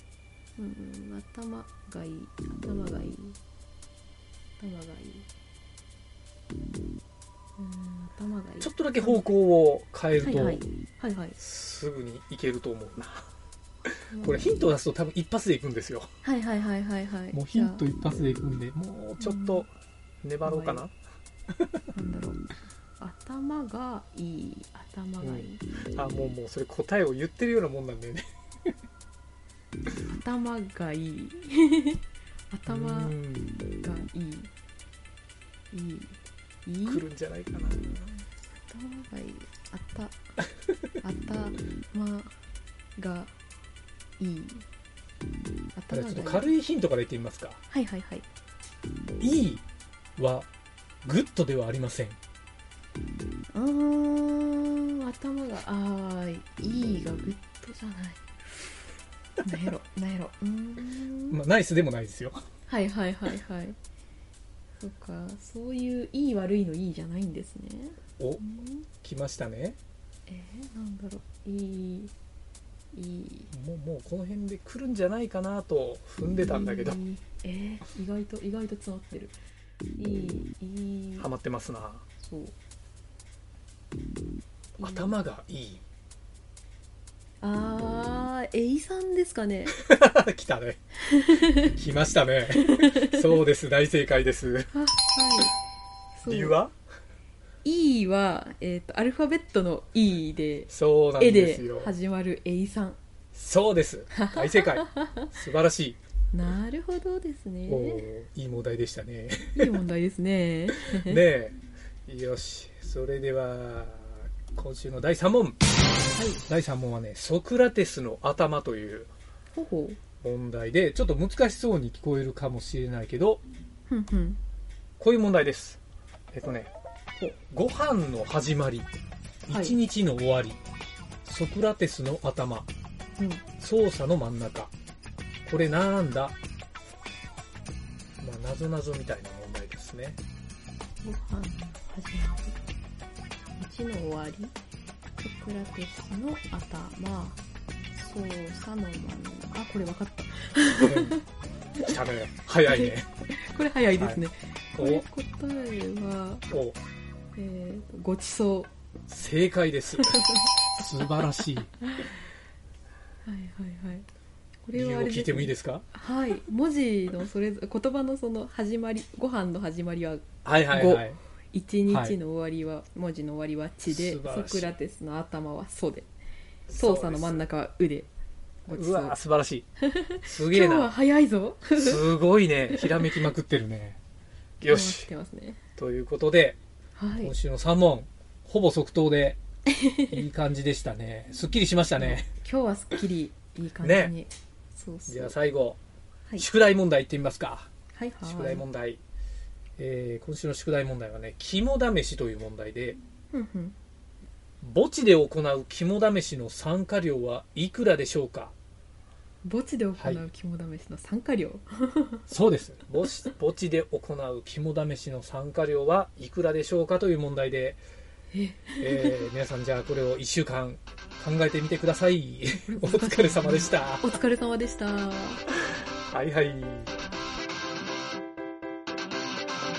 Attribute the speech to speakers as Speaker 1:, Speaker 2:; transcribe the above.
Speaker 1: うん頭がいい頭がいい頭がいいうん頭がいい
Speaker 2: ちょっとだけ方向を変えると、
Speaker 1: はいはいはいはい
Speaker 2: すぐにいけると思うなこれヒント出すと多分一発でいくんですよ
Speaker 1: はいはいはいはいはい
Speaker 2: もうヒント一発でいくんでもうちょっと粘ろうかな、
Speaker 1: じゃあなんだろう頭がいい頭がいい、
Speaker 2: あもうもうそれ答えを言ってるようなもんなんだよね
Speaker 1: 頭がいい頭が
Speaker 2: うん
Speaker 1: いいいいいい
Speaker 2: 来るんじゃないかな
Speaker 1: 頭がいいあた頭がいい
Speaker 2: じゃ
Speaker 1: 頭
Speaker 2: あちょ
Speaker 1: がい
Speaker 2: っ
Speaker 1: い
Speaker 2: と軽いヒントからいってみますか
Speaker 1: はいはいはい
Speaker 2: 「いい」はグッドではありません
Speaker 1: うーん頭があーいいがグッドじゃないなんやろなんやろうーん
Speaker 2: まあ、ナイスでもないですよ
Speaker 1: はいはいはいはいそっかそういういい悪いのいいじゃないんですね
Speaker 2: お
Speaker 1: うん
Speaker 2: 来ましたね
Speaker 1: えー、なんだろういいいい
Speaker 2: もうもうこの辺で来るんじゃないかなと踏んでたんだけど
Speaker 1: いいえー、意外と意外と詰まってるいいいい
Speaker 2: ハマってますな
Speaker 1: そう
Speaker 2: 頭がいい
Speaker 1: あーエイさんですかね
Speaker 2: 来たね来ましたねそうです大正解です
Speaker 1: あはいそう
Speaker 2: 理由は
Speaker 1: E は、えー、とアルファベットの E で
Speaker 2: そうなん
Speaker 1: 絵
Speaker 2: です
Speaker 1: で
Speaker 2: よ
Speaker 1: 始まるエイさん
Speaker 2: そうです大正解素晴らし
Speaker 1: なるほどです
Speaker 2: い
Speaker 1: ね
Speaker 2: おーいい問題でしたね
Speaker 1: いい問題ですね
Speaker 2: ねえよしそれでは今週の第3問、第3問はねソクラテスの頭という
Speaker 1: ほほ
Speaker 2: 問題でちょっと難しそうに聞こえるかもしれないけど
Speaker 1: ふんふん
Speaker 2: こういう問題ですえっとねご飯の始まり
Speaker 1: はい
Speaker 2: 一日の終わり、ソクラテスの頭
Speaker 1: うん
Speaker 2: 操作の真ん中これなんだまあなぞなぞみたいな問題ですね
Speaker 1: ご飯の始まり1の終わりソクラテスの頭操作の真ん中あこれ分かった
Speaker 2: うん来たね早いね
Speaker 1: これ早いですね、
Speaker 2: お
Speaker 1: これ答えは、
Speaker 2: お
Speaker 1: えーと、ごちそう
Speaker 2: 正解です素晴らしい
Speaker 1: はいはいはいこ
Speaker 2: 理由を
Speaker 1: です
Speaker 2: 聞いてもいいですか
Speaker 1: はい文字のそれぞれ言葉のその始まりご飯の始まりは
Speaker 2: はいはいはい
Speaker 1: 一
Speaker 2: はい
Speaker 1: 日の終わりは、文字の終わりは「ち」で
Speaker 2: 素晴
Speaker 1: ソ
Speaker 2: らしい
Speaker 1: クラテスの頭は「そ」で操作の真ん中は「う」で
Speaker 2: そ
Speaker 1: ご
Speaker 2: う
Speaker 1: ち
Speaker 2: です
Speaker 1: そう
Speaker 2: うわ素晴らし いすげ
Speaker 1: 今
Speaker 2: え
Speaker 1: 日は
Speaker 2: な
Speaker 1: 早いぞ
Speaker 2: すごいねひらめきまくってるねよ
Speaker 1: 回っ
Speaker 2: して
Speaker 1: ますね
Speaker 2: ということで
Speaker 1: はい
Speaker 2: 今週の3問ほぼ即答でいい感じでしたねすっきりしましたね
Speaker 1: 今日はすっきりいい感じに、
Speaker 2: ね
Speaker 1: そうそう
Speaker 2: じゃあ最後、
Speaker 1: はい
Speaker 2: 宿題問題いってみますか
Speaker 1: はいはい
Speaker 2: 宿題問題、えー今週の宿題問題はね肝試しという問題で
Speaker 1: うんうん
Speaker 2: 墓地で行う肝試しの参加料はいくらでしょうか
Speaker 1: 墓地で行
Speaker 2: はいう
Speaker 1: 肝試しの参加料、
Speaker 2: そうです墓地墓地で行う肝試しの参加料はいくらでしょうかという問題で
Speaker 1: え、
Speaker 2: えー皆さんじゃあこれを1週間考えてみてくださ いお疲れ様でした
Speaker 1: お疲れ様でした
Speaker 2: はいはい